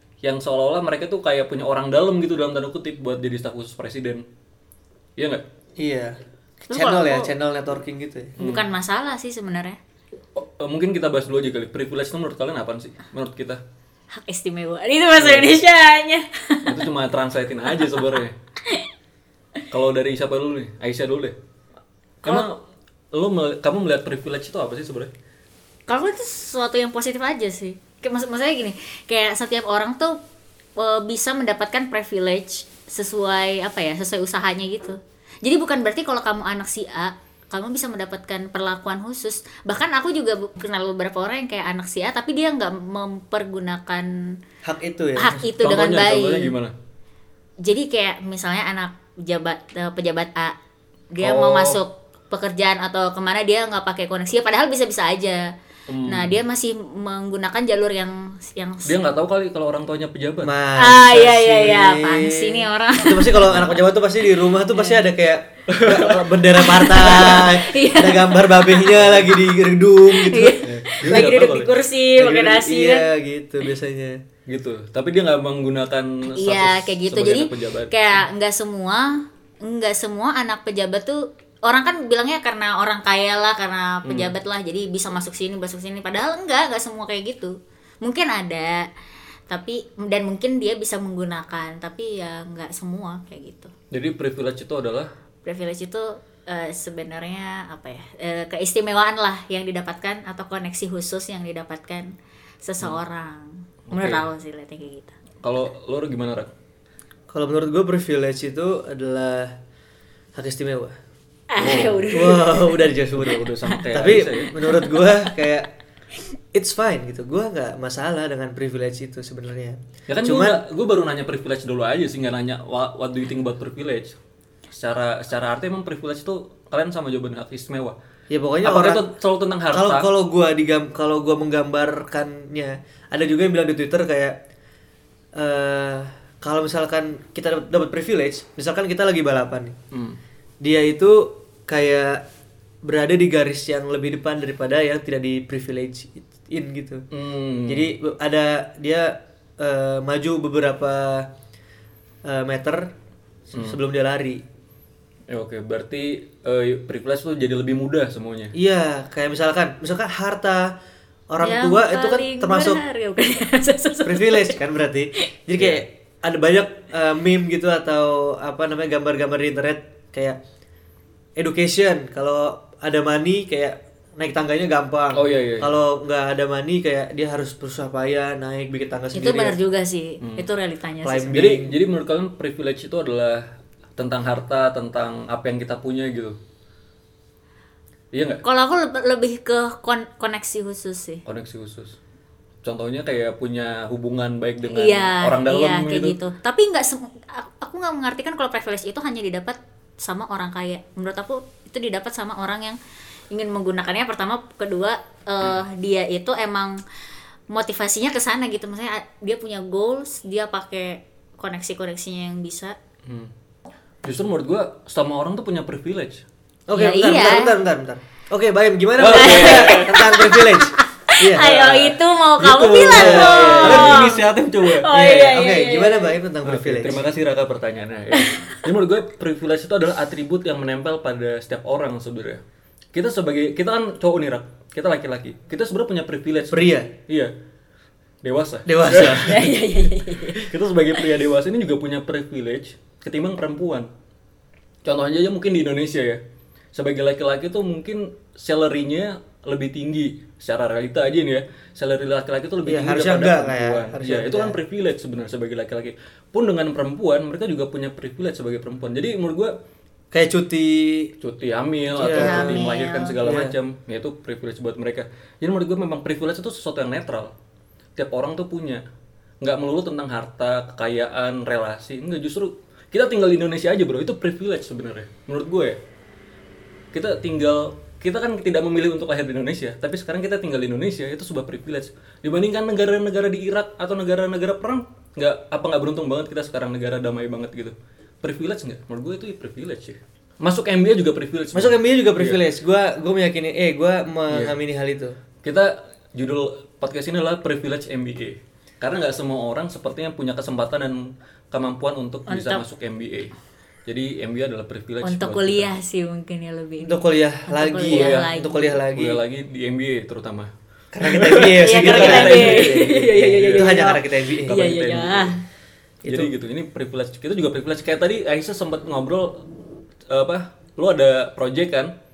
yang seolah-olah mereka tuh kayak punya orang dalam gitu dalam tanda kutip buat jadi staf khusus presiden. Iya nggak? Iya. Terus kalau Channel ya, aku- channel networking gitu ya. Bukan masalah sih sebenarnya. Oh, eh, mungkin kita bahas dulu aja kali. Privilege itu menurut kalian apaan sih? Menurut kita Hak istimewa. Itu bahasa Indonesia-nya. itu cuma translatein aja sebenarnya. Kalau dari siapa dulu nih? Aisyah dulu deh. Emang lo mel- kamu melihat privilege itu apa sih sebenarnya? Kalau aku itu sesuatu yang positif aja sih. Kayak maksud maksudnya gini, kayak setiap orang tuh eh, bisa mendapatkan privilege sesuai apa ya, sesuai usahanya gitu. Jadi bukan berarti kalau kamu anak si A, kamu bisa mendapatkan perlakuan khusus. Bahkan aku juga bu- kenal beberapa orang yang kayak anak si A tapi dia nggak mempergunakan Hak itu ya. hak itu dengan Iya. Contohnya- baik. Contohnya gimana? Jadi kayak misalnya anak pejabat eh, pejabat A dia Oh. mau masuk pekerjaan atau kemana dia nggak pakai koneksi padahal bisa-bisa aja. Nah dia masih menggunakan jalur yang yang Hmm. Dia nggak tahu kali kalau orang tuanya pejabat. Masa ah iya iya sih? iya apaan sih nih orang Itu pasti kalau anak pejabat tuh pasti di rumah tuh pasti ada kayak eh, bendera partai, Iya. ada gambar babehnya lagi di gedung gitu. Dia lagi nggak tahu duduk di kali. kursi pakai nasi kan. Iya, gitu biasanya. gitu tapi dia nggak menggunakan Iya status kayak gitu sebagai jadi anak pejabat. kayak nggak semua nggak semua anak pejabat tuh orang kan bilangnya karena orang kaya lah karena Hmm. pejabat lah jadi bisa masuk sini masuk sini padahal enggak nggak semua kayak gitu mungkin ada tapi dan mungkin dia bisa menggunakan tapi ya nggak semua kayak gitu jadi privilege itu adalah privilege itu eh, sebenarnya apa ya eh, keistimewaan lah yang didapatkan atau koneksi khusus yang didapatkan seseorang Hmm. menurut Oke. aku sih lihatnya kayak gitu kalau lo gimana rak Kalau menurut gue privilege itu adalah hak istimewa. Oh. ah, ya udah Wow, udah dijawab semua dong. udah sama kayak Tapi Aisyah ya. menurut gue kayak it's fine gitu. Gue nggak masalah dengan privilege itu sebenarnya. ya kan Cuman gue baru nanya privilege dulu aja sih nggak nanya "Wha- what do you think about privilege secara secara arti emang privilege itu kalian sama jawaban hak istimewa ya pokoknya Apakah orang itu selalu tentang harta? Kalau kalau gue digam kalau gua menggambarkannya ada juga yang bilang di Twitter kayak eh kalau misalkan kita dapat- dapat privilege, misalkan kita lagi balapan nih. Hmm. dia itu kayak berada di garis yang lebih depan daripada yang tidak di privilege in gitu. Hmm. Jadi be- ada dia eh, maju beberapa eh, meter se- Hmm. sebelum dia lari. Ya, oke berarti eh, privilege tuh jadi lebih mudah semuanya Iya, kayak misalkan misalkan harta orang Yang tua itu kan paling ya termasuk berharga, bukan? privilege kan berarti. Jadi Iya. kayak ada banyak eh, meme gitu atau apa namanya gambar-gambar di internet kayak education kalau ada money kayak naik tangganya gampang. Oh, iya, iya, iya. Kalau nggak ada money kayak dia harus berusaha payah naik bikin tangga itu sendiri. ya? Hmm. benar juga sih itu realitanya sih Climbing. jadi jadi menurut kalian privilege itu adalah tentang harta tentang apa yang kita punya gitu iya nggak kalau aku leb- lebih ke kon- koneksi khusus sih koneksi khusus contohnya kayak punya hubungan baik dengan iya orang dalam iya kayak gitu gitu. tapi nggak sem- aku- aku nggak mengartikan kalau privilege itu hanya didapat sama orang kaya menurut aku itu didapat sama orang yang ingin menggunakannya pertama kedua eh, dia itu emang motivasinya ke sana gitu misalnya a- dia punya goals dia pakai koneksi-koneksinya yang bisa Hmm. justru menurut gua sama orang tuh punya privilege Oke, Ya, iya. bentar, bentar, bentar, bentar, bentar. Oke, Bayem, gimana Oke. menurut- tentang privilege? Iya. ayo itu mau kamu Gitu. bilang Iya, dong. iya, Kalian inisiatif coba Oh, Iya, iya, Oke, iya, iya, gimana Bayem tentang Oke, privilege? terima kasih Raka pertanyaannya. ya. Jadi menurut gue privilege itu adalah atribut yang menempel pada setiap orang sebenarnya. Kita sebagai kita kan cowok nih Rak, kita laki-laki. Kita sebenarnya punya privilege. Pria. Iya. Dewasa. Dewasa. kita sebagai pria dewasa ini juga punya privilege ketimbang perempuan. Contohnya aja mungkin di Indonesia ya. Sebagai laki-laki tuh mungkin salary-nya lebih tinggi secara realita aja nih ya salary laki-laki itu Iya, lebih tinggi harusnya daripada enggak lah ya, perempuan harusnya Iya, itu kan privilege sebenarnya sebagai laki-laki pun dengan perempuan mereka juga punya privilege sebagai perempuan jadi menurut gua kayak cuti cuti hamil atau Iya. cuti Hamil. melahirkan segala macam ya itu privilege buat mereka jadi menurut gue memang privilege itu sesuatu yang netral tiap orang tuh punya nggak melulu tentang harta kekayaan relasi enggak justru kita tinggal di Indonesia aja bro itu privilege sebenarnya menurut gue ya. kita tinggal kita kan tidak memilih untuk lahir di Indonesia tapi sekarang kita tinggal di Indonesia itu sebuah privilege dibandingkan negara-negara di Irak atau negara-negara perang nggak apa nggak beruntung banget kita sekarang negara damai banget gitu privilege nggak menurut gue itu privilege ya. masuk MBA juga privilege masuk MBA Iya. juga privilege gua gue meyakini eh gua mengamini hal itu kita judul podcast ini adalah privilege MBA karena nggak semua orang sepertinya punya kesempatan dan kemampuan untuk bisa masuk MBA jadi MBA adalah privilege untuk buat kita. kuliah sih mungkin ya lebih untuk kuliah lagi kuliah ya lagi. untuk kuliah lagi kuliah lagi di MBA terutama karena kita MBA ya Iya, segitu karena kita lah. MBA. Iya, iya, iya, itu hanya karena kita iya MBA iya kita iya jadi gitu ini privilege kita juga privilege kayak tadi Aisyah sempat ngobrol apa lu ada project kan